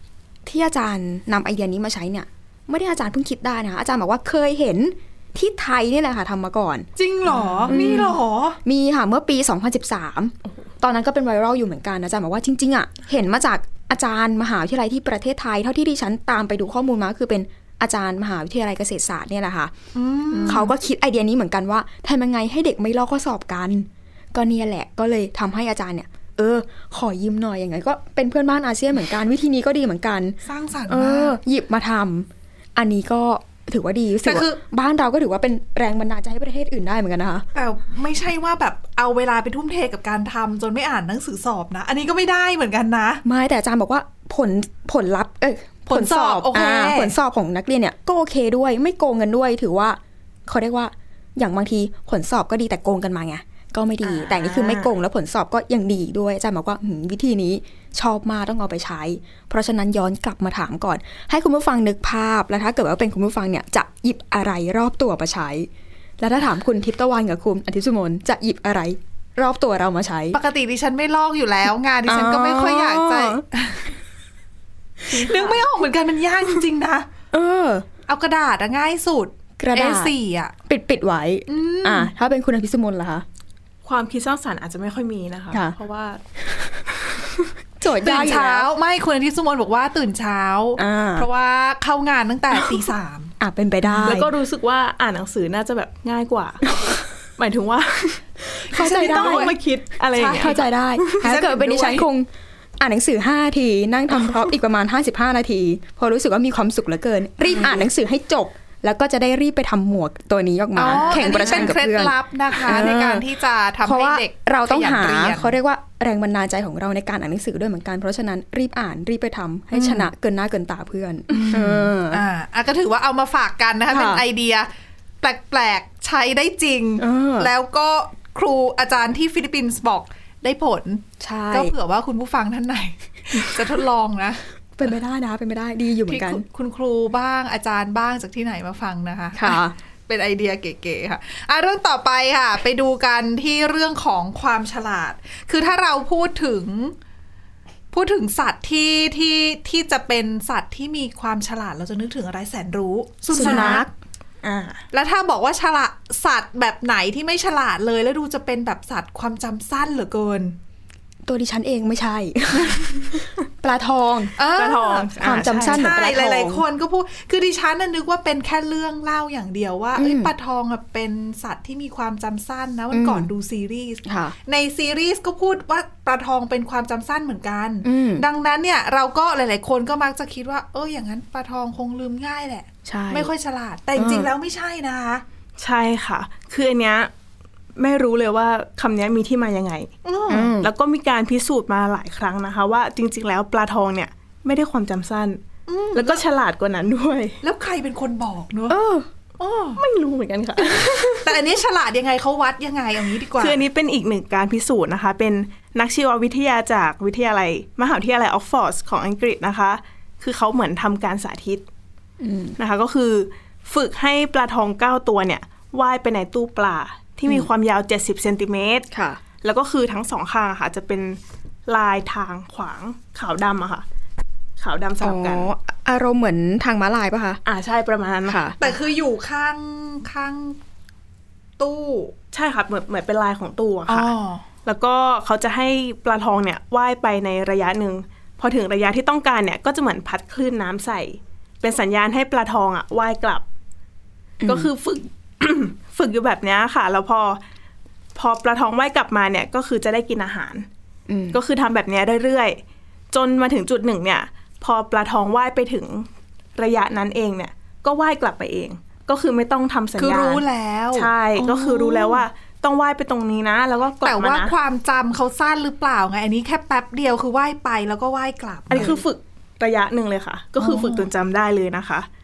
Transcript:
ที่อาจารย์นำไอเดียนี้มาใช้เนี่ย ไม่ได้อาจารย์เพิ่งคิดได้นะคะอาจารย์บอกว่าเคยเห็นที่ไทยนี่แหละค่ะทำมาก่อน จริงเหรอมีเหรอ มีค่ะเมื่อปี 2013 ตอนนั้นก็เป็นไวรัลอยู่เหมือนกันอาจารย์บอกว่าจริงๆอ่ะเห็นมาจากอาจารย์มหาวิทยาลัยที่ประเทศไทย เท่าที่ดิฉันตามไปดูข้อมูลมาก็คือเป็นอาจารย์มหาวิทยาลัยเกษตรศาสตร์เนี่ยแหละค่ะเขาก็คิดไอเดียนี้เหมือนกันว่าทำยังไงให้เด็กไม่ลอกข้อสอบกัน ก็เนี่ยแหละก็เลยทำให้อาจารย์เนี่ย เออ ขอยืมหน่อยอย่างไงก็เป็นเพื่อนบ้านอาเซียนเหมือนกันวิธีนี้ก็ดีเหมือนกัน สร้างสรรค์ เอ มา อก หยิบมาทำอันนี้ก็ถือว่าดีรู้สึก แต่ ว่า คือ บ้านเราก็ถือว่าเป็นแรงบันดาลใจให้ประเทศอื่นได้เหมือนกันนะคะ แต่ไม่ใช่ว่าแบบเอาเวลาไปทุ่มเทกับการทำจนไม่อ่านหนังสือสอบนะ อันนี้ก็ไม่ได้เหมือนกันนะ ไม่แต่อาจารย์บอกว่าผลผลลัพธ์เอ้ย ผลสอบโอเค าผลสอบของนักเรียนเนี่ยก็โอเคด้วย ไม่โกงกันด้วย ถือว่าเขาเรียกว่าอย่างบางทีผลสอบก็ดีแต่โกงกันมาไงก็ไม่ดี แต่อันนี่คือไม่โกงแล้วผลสอบก็ยังดีอีกด้วยอาจารย์บอกว่าหืมวิธีนี้ชอบมากต้องเอาไปใช้ เพราะฉะนั้นย้อนกลับมาถามก่อน ให้คุณผู้ฟังนึกภาพแล้วถ้าเกิดว่าเป็นคุณผู้ฟังเนี่ยจะหยิบอะไรรอบตัวมาใช้ แล้วถ้าถามคุณทิพย์ตะวันกับคุณอาทิตย์สุมนจะหยิบอะไรรอบตัวเรามาใช้ ปกติดิฉันไม่ลอกอยู่แล้ว งานดิฉันก็ไม่ค่อยอยากจะนึกไม่ออกเหมือนกันมันยากจริงๆนะ เออ เอากระดาษอะง่ายสุด กระดาษ A4 อ่ะ ปิดปิดไว้ อ่า ถ้าเป็นคุณอภิสมนล่ะคะ ความคิดสร้างสรรค์อาจจะไม่ค่อยมีนะคะ ค่ะ เพราะว่า โจทย์ ตื่ ยาน กอยู่ เช้า แล้ว ไม่คุณอาทิตย์สุมนบอกว่าตื่นเช้า อ่า เพราะว่าเข้างานตั้งแต่ตีสาม อ่ะเป็นไปได้ แล้วก็รู้สึกว่าอ่านหนังสือน่าจะแบบง่าย กว่า หมายถึงว่า เข้าใจ ไม่ ได้ ต้องมาคิดอะไรอย่างเงี้ย เข้าใจได้ถ้าเกิดเป็นดิฉันคงอ่านหนังสือ 5 นาที นั่งทำพร็อพอีกประมาณ 55 นาที พอรู้สึกว่ามีความสุขเหลือเกิน รีบอ่านหนังสือให้จบ แล้วก็จะได้รีบไปทำหมวกตัวนี้ออกมา แข่งประชันกับ อัเป็เคล็ เพื่อ ด น ลับนะคะ เออ ในการที่จะทำ เพราะ ให้ ว่า เด็ก เราต้องหา ขยันรียน เขาเรียกว่าแรงบันดาลใจของเราในการอ่านหนังสือด้วยเหมือนกัน เพราะฉะนั้นรีบอ่านรีบไปทำให้ชนะเกินหน้าเกินตาเพื่อนเออ อ่าอ่ะก็ถือว่าเอามาฝากกันนะคะ ค่ะ เป็นไอเดียแปลกๆ ใช้ได้จริง เออ แล้วก็ครูอาจารย์ที่ฟิลิปปินส์บอกได้ผล ใช่ ก็เผื่อว่าคุณผู้ฟังท่านไหน จะทดลองนะ เป็นไปได้นะเป็นไปได้ดีอยู่เหมือ ที่ นกัน คุณคุณครูบ้างอาจารย์บ้างจากที่ไหนมาฟังนะคะ ค่ะ อ่เป็นไอเดียเก๋ๆค่ะอ่ะ เรื่องต่อไปค่ะ ไปดูกันที่เรื่องของความฉลาด คือถ้าเราพูดถึง พูดถึงสัตว์ที่ที่ที่จะเป็นสัตว์ที่มีความฉลาดเราจะนึกถึงอะไรแสนรู้ สุนัข อ่า แล้วถ้าบอกว่าฉลาดสัตว์แบบไหนที่ไม่ฉลาดเลย แล้วดูจะเป็นแบบสัตว์ความจำสั้นเหลือเกิน ตัวดิฉันเองไม่ใช่ ปลาทอง เออ ปลาทองอ่าคาวมจำสั้นของ ใช่ ปหลาทอง ลาย ๆ คนก็พูดคือดิฉันน่ะนึกว่าเป็นแค่เรื่องเล่าอย่างเดียวว่าเอ้ย อืม ปลาทองอะเป็นสัตว์ที่มีความจำสั้นนะวันก่อน อืม ดูซีรีส์ ค่ะ ในซีรีส์ก็พูดว่าปลาทองเป็นความจำสั้นเหมือนกัน อืม ดังนั้นเนี่ยเราก็หลาย ๆ คนก็มักจะคิดว่า เอออย่างนั้นปลาทองคงลืมง่ายแหละ ใช่ ไม่ค่อยฉลาดแต่จริง ๆ แล้วไม่ใช่นะคะ ใช่ค่ะ คืออันเนี้ยไม่รู้เลยว่าคำเนี้ยมีที่มายังไง อืม แล้วก็มีการพิสูจน์มาหลายครั้งนะคะ ว่าจริง ๆ แล้วปลาทองเนี่ย ไม่ได้ความจำสั้น แล้วก็ฉลาดกว่านั้นด้วย แล้วใครเป็นคนบอกเนอะ เออ เออ ไม่รู้เหมือนกันค่ะ แต่อันนี้ฉลาดยังไงเขาวัดยังไงเอางี้ดีกว่า คืออันนี้เป็นอีกหนึ่งการพิสูจน์นะคะ เป็น นักชีววิทยาจากวิทยาลัย มหาวิทยาลัยออกฟอร์ดของอังกฤษนะคะ คือเขาเหมือนทำการสาธิตนะคะ ก็คือฝึกให้ปลาทองเก้าตัวเนี่ยว่ายไปในตู้ปลาที่มีความยาว 70เซนติเมตร ค่ะ แล้วก็คือทั้งสองข้างอะค่ะ จะเป็นลายทางขวางขาวดำอะค่ะ ขาวดำส อ๋ ลับกัน ออารมณ์เหมือนทางม้าลายปะคะ อ่าใช่ประมาณนั้นน ค่ะ แต่คืออยู่ข้างข้างตู้ ใช่ค่ะเหมือนเหมือนเป็นลายของตัวค่ะ แล้วก็เขาจะให้ปลาทองเนี่ยว่ายไปในระยะหนึ่ง พอถึงระยะที่ต้องการเนี่ย ก็จะเหมือนพัดคลื่นน้ำใส่ เป็นสัญญาณให้ปลาทองอ่ะว่ายกลับ ก็คือฝึก ฝึกอยู่แบบเนี้ยค่ะ แล้วพอ พอปลาทองว่ายกลับมาเนี่ย ก็คือจะได้กินอาหาร อืม ก็คือทำแบบเนี้ยเรื่อยๆ จนมาถึงจุดหนึ่งเนี่ย พอปลาทองว่ายไปถึงระยะนั้นเองเนี่ย ก็ว่ายกลับไปเอง ก็คือไม่ต้องทำสัญญาณ คือรู้แล้ว ใช่ ก็คือรู้แล้วว่า ต้องว่ายไปตรงนี้นะ แล้วก็กลั แต่ บมา ว่า นะ ความจำเขาสั้นหรือเปล่าไง อันนี้แค่แป๊บเดียวคือว่ายไปแล้วก็ว่ายกลับ อันนี้คือฝึกระยะหนึ่งเลยค่ะ ก็คือฝึกจนจำได้เลยนะคะ